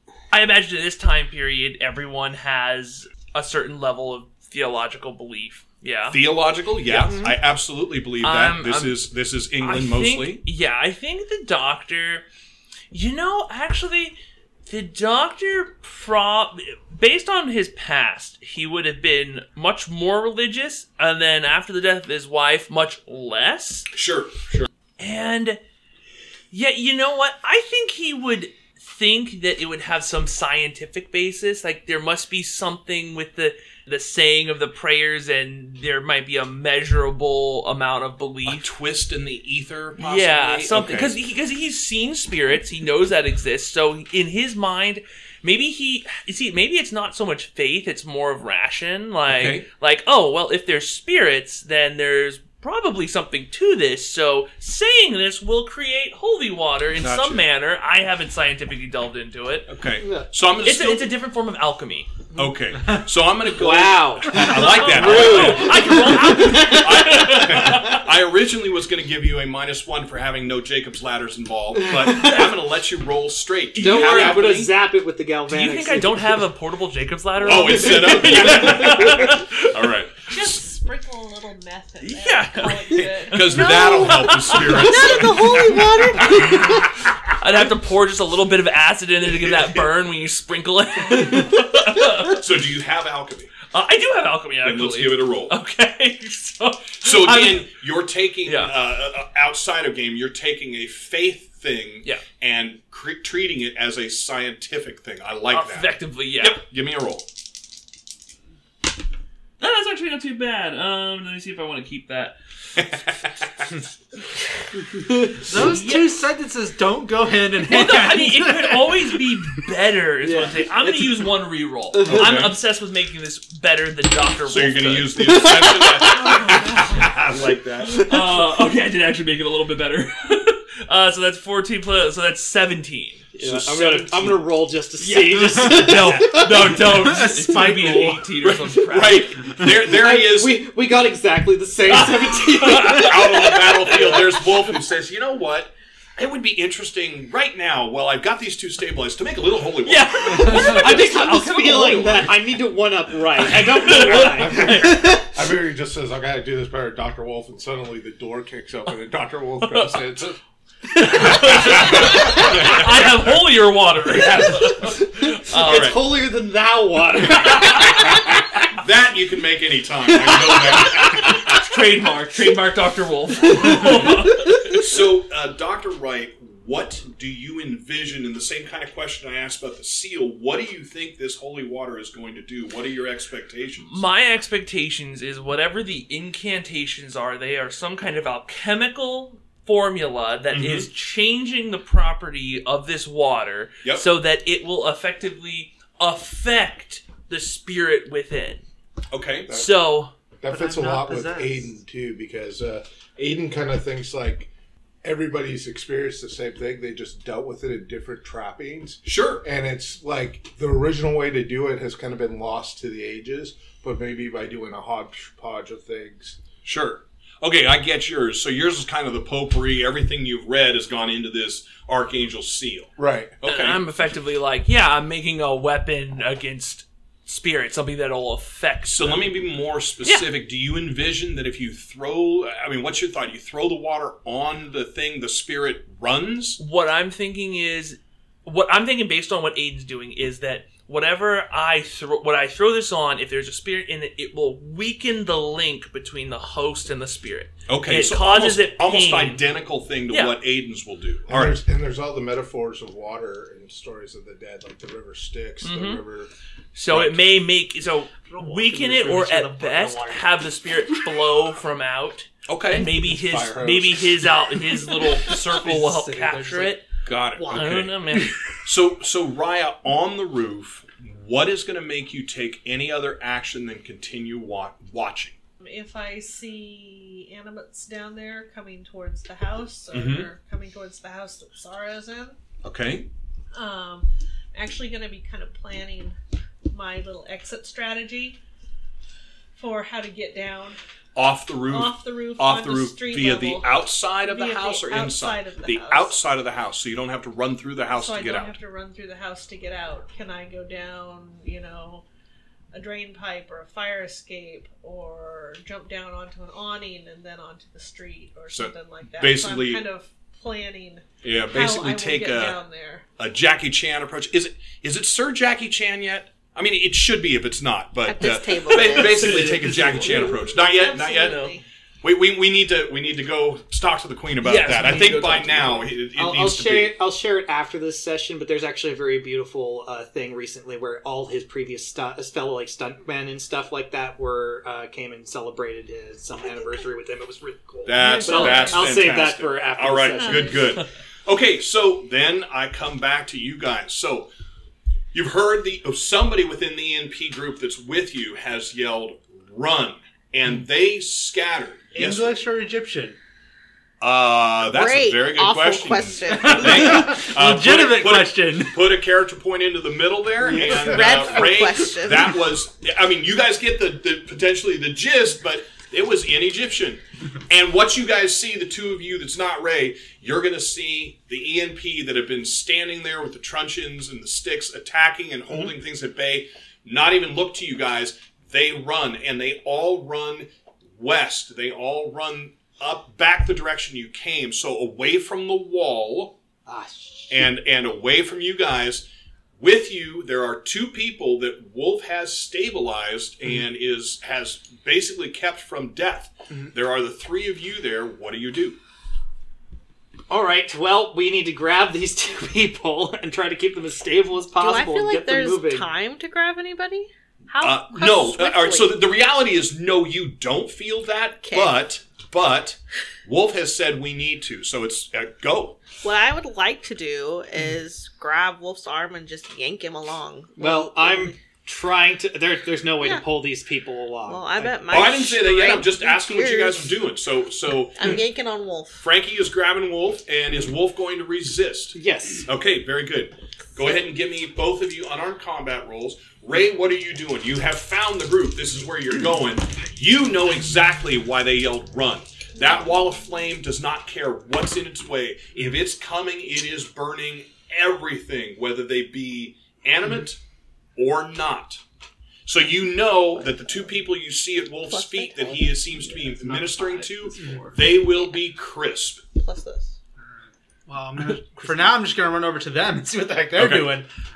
I imagine at this time period, everyone has a certain level of theological belief. Yeah. Theological? Yeah, I absolutely believe that. Um, this um, is this is I England think- mostly. yeah, I think the doctor. You know, actually, the doctor prob based on his past, he would have been much more religious, and then after the death of his wife, much less. Sure, sure. And yet, you know what? I think he would think that it would have some scientific basis. Like there must be something with the the saying of the prayers, and there might be a measurable amount of A belief. twist in the ether, possibly? Yeah, something Okay. because because he's seen spirits, he knows that exists. So in his mind, maybe he you see maybe it's not so much faith; it's more of ration. Like Okay. like oh well, if there's spirits, then there's probably something to this. So saying this will create holy water in Gotcha. some manner. I haven't scientifically delved into it. Okay. Yeah. So I'm gonna It's a, still, it's a different form of alchemy. okay. So I'm gonna go. Wow. I like that. Oh, I like that. Oh, I can roll alchemy. I originally was going to give you a minus one for having no Jacob's ladders involved, but I'm going to let you roll straight. Do Don't you have worry, that I'm gonna thing? zap it with the Do galvanic. you think I don't have a portable Jacob's ladder? Oh, on? it's set up. All right, Just sprinkle a little meth in there. Yeah. Call it good. because that'll help the spirits. None of the holy water. I'd have to pour just a little bit of acid in there to give that burn when you sprinkle it. uh, So, do you have alchemy? I do have alchemy, Then let's actually. give it a roll. Okay, so So I'm- again, you're taking Uh, Yeah. uh, uh, uh, outside of game. You're taking a faith thing Yeah. and cre- treating it as a scientific thing. I Oh, like that. effectively, yeah. Yep. Give me a roll. No, that's actually not too bad. Um, let me see if I want to keep that. Those two sentences don't go hand in Well, hand. no, I mean, it could always be better. Is what I'm Yeah. saying. I'm going to use one reroll. Okay. I'm obsessed with making this better than Doctor. So you're going going to use the ascension. I like that. Uh, okay, I did actually make it a little bit better. uh, so that's 14 plus. So that's 17. Yeah, I'm gonna I'm gonna roll just to see. Yeah. Just, No, no, don't. It's spike maybe an roll. 18 or some crap. Right there, there he is. We we got exactly the same seventeen. out on the battlefield, there's Wolf who says, "You know what? It would be interesting right now, while I've got these two stabilized, to make a little holy water." Yeah. I just have I'll this come feeling along. that I need to one up right. I don't know why. I figure he just says, I gotta do this better, Dr. Wolf, and suddenly the door kicks open and Dr. Wolf comes in. So, I have holier water. it's right. holier than thou water. That you can make any time. I know that. trademark, trademark Dr. Wolf. so, uh, Doctor Wright, what do you envision? And the same kind of question I asked about the seal. What do you think this holy water is going to do? What are your expectations? My expectations is whatever the incantations are, they are some kind of alchemical formula that is Mhm. changing the property of this water Yep. so that it will effectively affect the spirit within. okay. So that fits a I'm not lot possessed. with Aiden, too, because uh, Aiden kind of thinks like everybody's experienced the same thing. They just dealt with it in different trappings. Sure. And it's like the original way to do it has kind of been lost to the ages, but maybe by doing a hodgepodge of things. Sure. Okay, I get yours. So yours is kind of the potpourri. Everything you've read has gone into this archangel seal. Right. Okay. And I'm effectively like, yeah, I'm making a weapon against spirits, something that'll affect. So let me be more specific. Do you envision that if you throw, I mean, what's your thought? You throw the water on the thing, the spirit runs? What I'm thinking is, what I'm thinking based on what Aiden's doing is that whatever I throw, what I throw this on, if there's a spirit in it, it will weaken the link between the host and the spirit. Okay, It so almost, causes it almost pain. identical thing to Yeah. what Aiden's will do. And, All right. there's, and there's all the metaphors of water and stories of the dead, like the river Styx, Mm-hmm. the river. So it may make so weaken it, or Sort of at put it best away. have the spirit flow from out, and Okay, maybe his Fire hose. maybe his out his little circle will help Sitting there just capture like- it. got it. I don't Okay. know, man. So, so Raya on the roof. What is going to make you take any other action than continue wa- watching? Um, If I see animates down there coming towards the house or Mhm. coming towards the house that Sarah's in, Okay. um, actually going to be kind of planning my little exit strategy for how to get down Off the roof. off the roof, off onto the roof street via level, the outside of the Via the house or inside? outside of the house. outside of the house, so you don't have to run through the house so to I get don't out. have to run through the house to get out. Can I go down, you know, a drain pipe or a fire escape, or jump down onto an awning and then onto the street or So something like that? basically- so I'm kind of planning yeah, how I basically will take get a. down there. a Jackie Chan approach. Is it is it Sir Jackie Chan yet? I mean, it should be if it's not. But At this uh, table, ba- it is. basically take a Jackie Chan approach. Not yet, not yet. Absolutely. We, we, we need to we need to go talk to the queen about Yes, that. we I need think to go by talk to now it, it I'll, needs I'll to share be. it. I'll share it after this session. But there's actually a very beautiful uh, thing recently where all his previous stu- his fellow like stuntmen and stuff like that were uh, came and celebrated his some anniversary with him. It was really cool. That's But I'll, that's I'll fantastic. save that for after. All the right, session. good, good. Okay, so then I come back to you guys. So you've heard the oh, somebody within the ENP group that's with you has yelled "run," and they scattered. Yes. English or Egyptian? Uh, that's Great, a very good awful question. question. Thank you. Uh, put it- Legitimate put it- question. Put a character point into the middle there, and uh, Dreadful Ray, question. that was. I mean, you guys get the, the potentially the gist, but it was in Egyptian. And what you guys see, the two of you that's not Ray, you're going to see the ENP that have been standing there with the truncheons and the sticks, attacking and holding Mm-hmm. things at bay. Not even look to you guys. They run, and they all run west. They all run up back the direction you came, so away from the wall Ah, sh- and and away from you guys. With you, there are two people that Wolf has stabilized Mm-hmm. and is has basically kept from death. Mm-hmm. There are the three of you there. What do you do? all right. Well, we need to grab these two people and try to keep them as stable as Do I possible feel and like get them there's moving. time to grab anybody? How? Uh, how no, Uh, all right. So swiftly? the, the reality is, no, you don't feel that. Okay. But but Wolf has said we need to. So it's uh, go. What I would like to do is grab Wolf's arm and just yank him along. Well, I'm trying to. There, there's no way Yeah. to pull these people along. Well, I bet my. oh, I didn't say that yet. I'm just strength asking what you guys is- are doing. So so I'm yanking on Wolf. Frankie is grabbing Wolf, and is Wolf going to resist? Yes. Okay, very good. Go ahead and give me both of you unarmed combat rolls. Ray, what are you doing? You have found the group. This is where you're going. You know exactly why they yelled run. That wall of flame does not care what's in its way. If it's coming, it is burning everything, whether they be animate or not. So you know that the two people you see at Wolf's feet that he is, seems to be ministering to, they will be crisp. Plus this. Well, I'm gonna, for now, I'm just gonna run over to them and see what the heck they're Okay. doing.